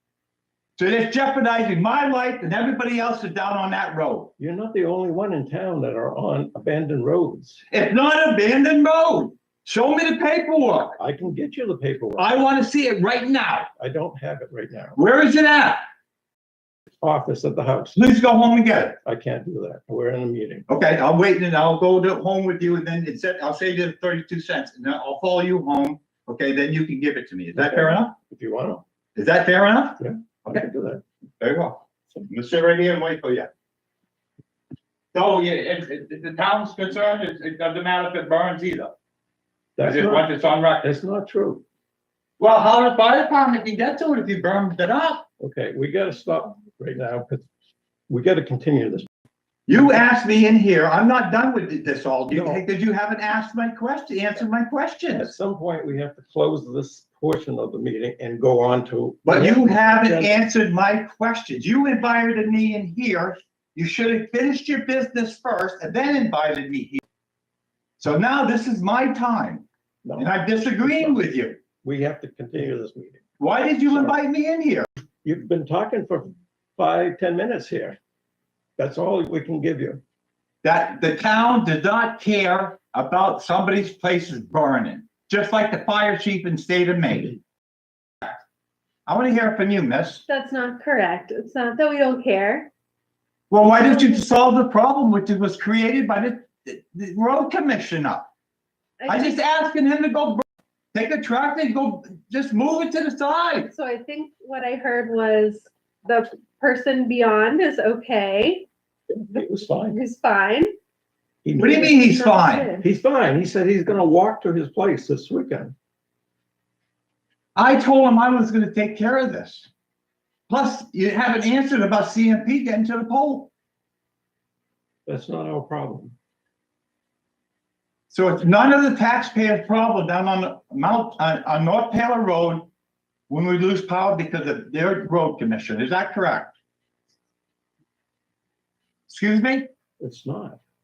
So they're jeopardizing my life and everybody else is down on that road. You're not the only one in town that are on abandoned roads. It's not abandoned road. Show me the paperwork. I can get you the paperwork. I want to see it right now. I don't have it right now. Where is it at? Office at the house. Please go home and get it. I can't do that. We're in a meeting. Okay, I'll wait and I'll go to home with you and then it's, I'll save you the thirty-two cents and then I'll follow you home. Okay, then you can give it to me. Is that fair enough? If you want to, Is that fair enough? I can do that. Very well. I'm gonna sit right here and oh, wait for you. So, yeah, if, if- if the town's concerned, it, it doesn't matter if it burns either, I That's just not, want it's on record. that's not true. Well, how the fire department can get to it if you burned it up? Okay, we gotta stop right now because we gotta continue this. You asked me in here, I'm not done with this all, No. because you haven't asked my question, answered my At questions. some point, we have to close this portion of the meeting and go on to. But you haven't Yeah. answered my questions. You invited me in here. You should have finished your business first and then invited me here. So now this is my time. No. And I'm disagreeing with you. we have to continue this meeting. Why did you Sorry. invite me in here? You've been talking for five, ten minutes here. That's all we can give you. That the town did not care about somebody's place is burning, just like the fire chief in state of Maine. I want to hear from you, miss. That's not correct. It's not that we don't care. Well, why don't you solve the problem which was created by the- the, the road commissioner? I just asking him to go bur- take a tractor and go, just move it to the side. So I think what I heard was the person beyond is okay, It was fine. who's fine. He What do you knew mean he's That's fine? it. it. He's fine. He said he's gonna walk to his place this weekend. I told him I was gonna take care of this. Plus, you haven't answered about CMP getting to the pole. That's not our problem. So it's none of the taxpayers' problem down on Mount, on, on North Taylor Road when we lose power because of their road commission. Is that correct? Excuse me? It's not.